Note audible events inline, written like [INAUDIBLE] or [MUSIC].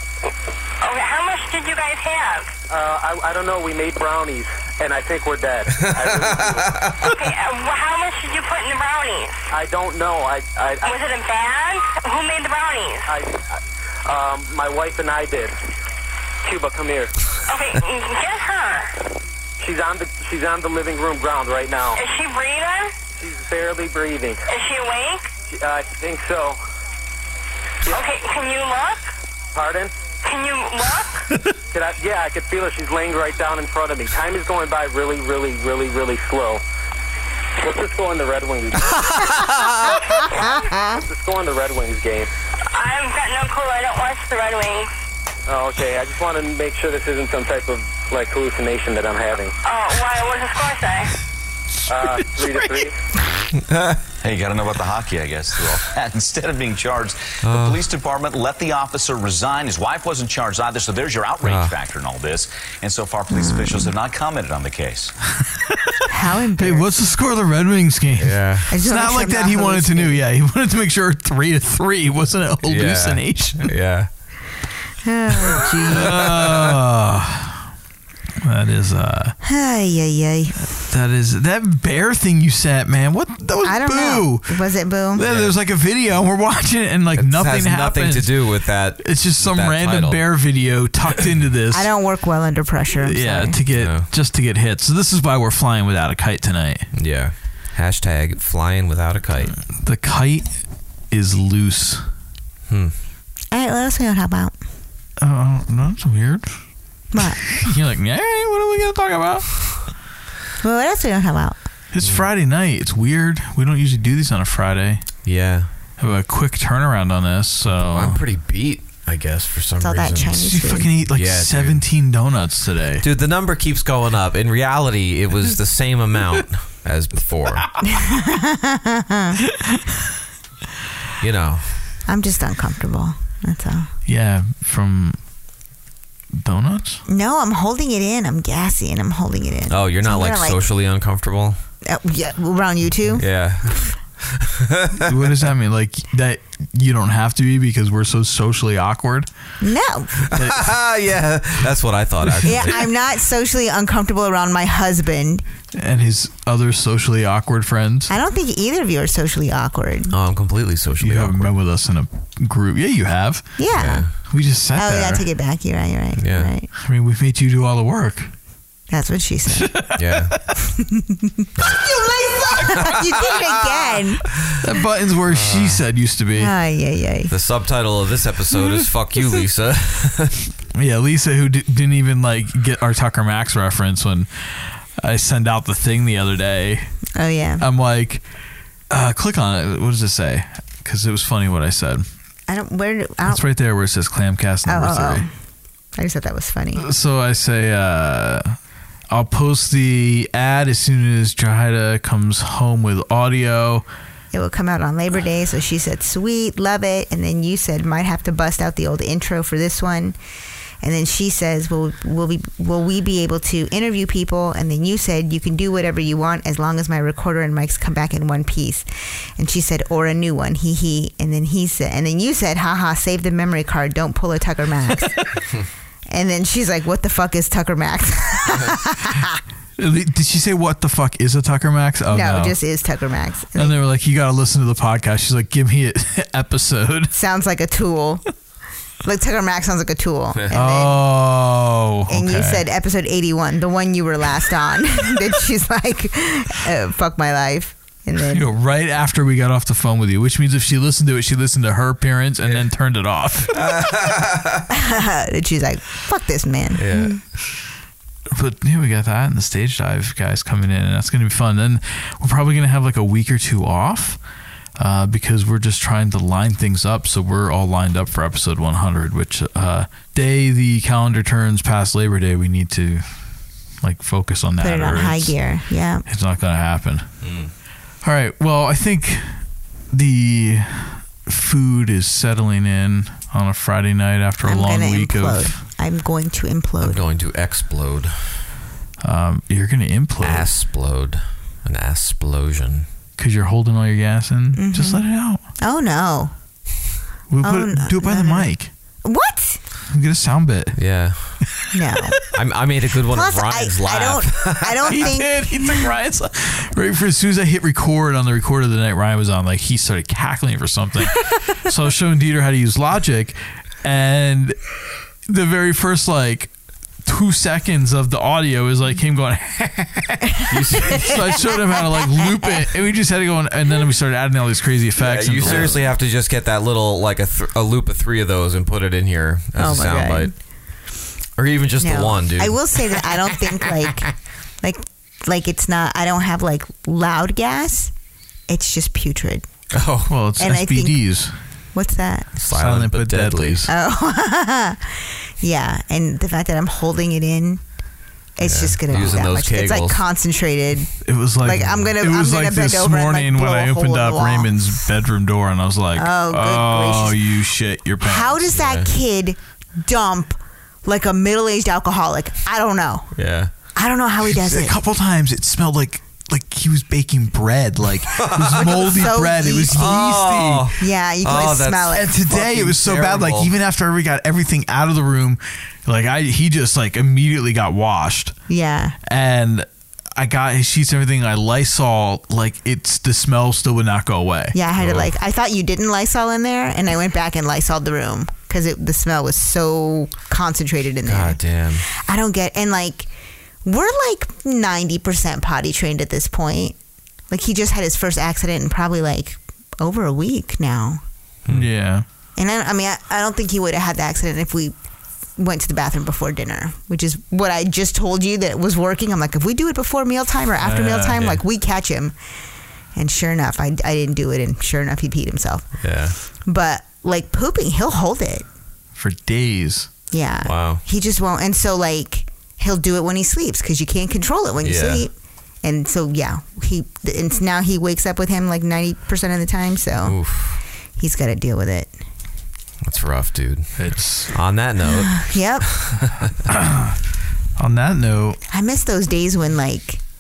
Okay, how much did you guys have? Uh, I, I don't know. We made brownies, and I think we're dead. I, Okay, uh, wh- how much did you put in the brownies? really, I don't know. I. I, I Was it a bag? Who made the brownies? I, I- um, my wife and I did. Cuba, come here. [LAUGHS] Okay, mm, get her. She's on the she's on the living room ground right now. Is she breathing? She's barely breathing. Is she awake? She, I think so. Okay, can you look? Pardon? Can you look? Could I, yeah, I could feel it. She's laying right down in front of me. Time is going by really, really, really, really slow. Let's just go in the Red Wings. Let's just go in the Red Wings game. I've got no clue. I don't watch the Red Wings. Oh, okay. I just want to make sure this isn't some type of like hallucination that I'm having. Oh, why? What does the score say? Uh, three to three. hey, you got to know about the hockey, I guess. through all that. [LAUGHS] Instead of being charged, the police department let the officer resign. His wife wasn't charged either, so there's your outrage Ah. factor in all this. And so far, police officials have not commented on the case. How Hey, what's the score of the Red Wings game? Yeah. I It's just wanna not make like sure I'm that he not wanted to know. Yeah, he [LAUGHS] wanted to make sure three to three wasn't a Yeah. hallucination. Yeah. Oh, Oh. [LAUGHS] that is uh Ay, ay, [LAUGHS] ay. that is that bear thing you sent, man. What that was I don't boo. know. Was it Boo? There- There's like a video and we're watching it and like nothing has happens. nothing to do with that. It's just some that random title. bear video tucked [LAUGHS] into this. I don't work well under pressure. I'm yeah, sorry. to get just to get hit. So this is why we're flying without a kite tonight. Yeah. Hashtag flying without a kite. The kite is loose. All right, what else we gonna talk about? Oh, that's weird. What? [LAUGHS] You're like, yeah, what are we gonna talk about? Well, what else we gonna talk about? It's Friday night. It's weird. We don't usually do these on a Friday. Yeah. Have a quick turnaround on this, so I'm pretty beat. I guess for some It's all reason. that Chinese She food. fucking ate, like, 17 donuts today. Dude, the number keeps going up. In reality, it was the same amount as before. [LAUGHS] You know. I'm just uncomfortable. That's all. Yeah, from [LAUGHS] donuts. No, I'm holding it in. I'm gassy and I'm holding it in. Oh, you're So not I'm like gonna, socially uncomfortable? uh, yeah, around you too. [LAUGHS] Yeah. what does that mean? Like that you don't have to be because we're so socially awkward. No. yeah, that's what I thought actually. [LAUGHS] Yeah, I'm not socially uncomfortable around my husband. And his other socially awkward friends. I don't think either of you are socially awkward. Oh, I'm completely socially you awkward. You haven't been with us in a group. Yeah, you have. Yeah. We just sat oh, there. yeah, take it back. You're right. You're right. Yeah. Right. I mean, we've made you do all the work. That's what she [LAUGHS] said. yeah. you did it [LAUGHS] again. That button's where she said used to be. Ay, ay, ay. The subtitle of this episode is "Fuck You, Lisa." yeah, Lisa, who d- didn't even like get our Tucker Max reference when I sent out the thing the other day. Oh yeah. I'm like, uh, click on it. What does it say? Because it was funny what I said. I don't. Where? do- I don't. It's right there where it says Clamcast Oh, number oh, three. oh. I just thought that was funny. So I say, uh, I'll post the ad as soon as Jahida comes home with audio. It will come out on Labor Day. So she said, "Sweet, love it." And then you said, "Might have to bust out the old intro for this one." And then she says, "Will will we will we be able to interview people?" And then you said, "You can do whatever you want as long as my recorder and mics come back in one piece." And she said, "Or a new one." He he. And then he said, and then you said, "Haha, save the memory card. Don't pull a Tucker Max." and then she's like, "What the fuck is Tucker Max?" [LAUGHS] Did she say what the fuck is a Tucker Max? Oh, no, no, just is Tucker Max. and they were like, you got to listen to the podcast. She's like, give me an [LAUGHS] episode. sounds like a tool. Like Tucker Max sounds like a tool. And, oh, and you okay. said episode 81, the one you were last on. [LAUGHS] then she's like, uh, fuck my life. And then, You know, right after we got off the phone with you, which means if she listened to it, she listened to her parents and then turned it [LAUGHS] off. then uh, she's like, fuck this man. But yeah, we got that and the stage dive guys coming in, and that's going to be fun. Then we're probably going to have like a week or two off uh, because we're just trying to line things up. So we're all lined up for episode 100, which uh, day the calendar turns past Labor Day, we need to like focus on that. Put it on or high it's- gear. Yeah. It's not going to happen. All right. Well, I think the food is settling in on a Friday night after a I'm long gonna week implode. of. I'm going to implode. I'm going to explode. Um, you're going to implode. Asplode. An explosion. Because you're holding all your gas in. Just let it out. Oh, no. We Oh, put it, no, do it by the no, no, no. mic. What? We get a sound bit. Yeah. No. I, I made a good one Plus, of Ryan's I- I laugh. I don't he think- Did. [LAUGHS] He took Ryan's laugh. Right for, as soon as I hit record on the recorder the night Ryan was on, like he started cackling for something. so I was showing Dieter how to use Logic, and the very first like two seconds of the audio is like him going. [LAUGHS] so I showed him how to like loop it, and we just had to go, on, and then we started adding all these crazy Yeah, effects. you and seriously have to just get that little like a, th- a loop of three of those and put it in here Oh as my a soundbite, or even just the No. one, dude. I will say that I don't think like like like it's not I don't have like loud gas. It's just putrid. [LAUGHS] Oh well, it's And I think- SBDs, What's that? silent, but deadlies. Oh. [LAUGHS] yeah, and the fact that I'm holding it in it's Yeah, just gonna be using that those much. It's like kegels. concentrated. It was like, Like, I'm gonna- It was I'm gonna like bend this over and, like, morning when blow I a hole in opened the up wall. Raymond's bedroom door, and I was like, Oh, "Oh, good gracious. you shit your pants." How does that kid dump like a middle aged alcoholic? I don't know. Yeah. I don't know how he does A it. couple times it smelled like like he was baking bread. Like it was [LAUGHS] moldy So bread. It was yeasty. yeasty. Oh. Yeah, you can, like, Oh, that's smell it. And today it was so fucking bad. Like terrible. even after we got everything out of the room, like I he just like immediately got washed. Yeah. and I got his sheets and everything. I Lysol, like it's the smell still would not go away. Yeah, I had to like. I thought you didn't Lysol in there, and I went back and Lysol the room because the smell was so concentrated in there. God damn. I don't get and like we're like ninety percent potty trained at this point. Like he just had his first accident in probably like over a week now, Hmm. yeah. and I, I mean I, I don't think he would have had the accident if we went to the bathroom before dinner, which is what I just told you that was working. I'm like, if we do it before mealtime or after Yeah, mealtime, yeah. like we catch him. And sure enough, I, I didn't do it, and sure enough, he peed himself. Yeah. But like pooping, he'll hold it. for days. Yeah. Wow. He just won't. And so, like, he'll do it when he sleeps because you can't control it when you Yeah. sleep. And so, yeah, he and now he wakes up with him like ninety percent of the time. So he's got to deal with it. [LAUGHS] That's rough, dude. It's on that note. Yep. On that note, I miss those days when like,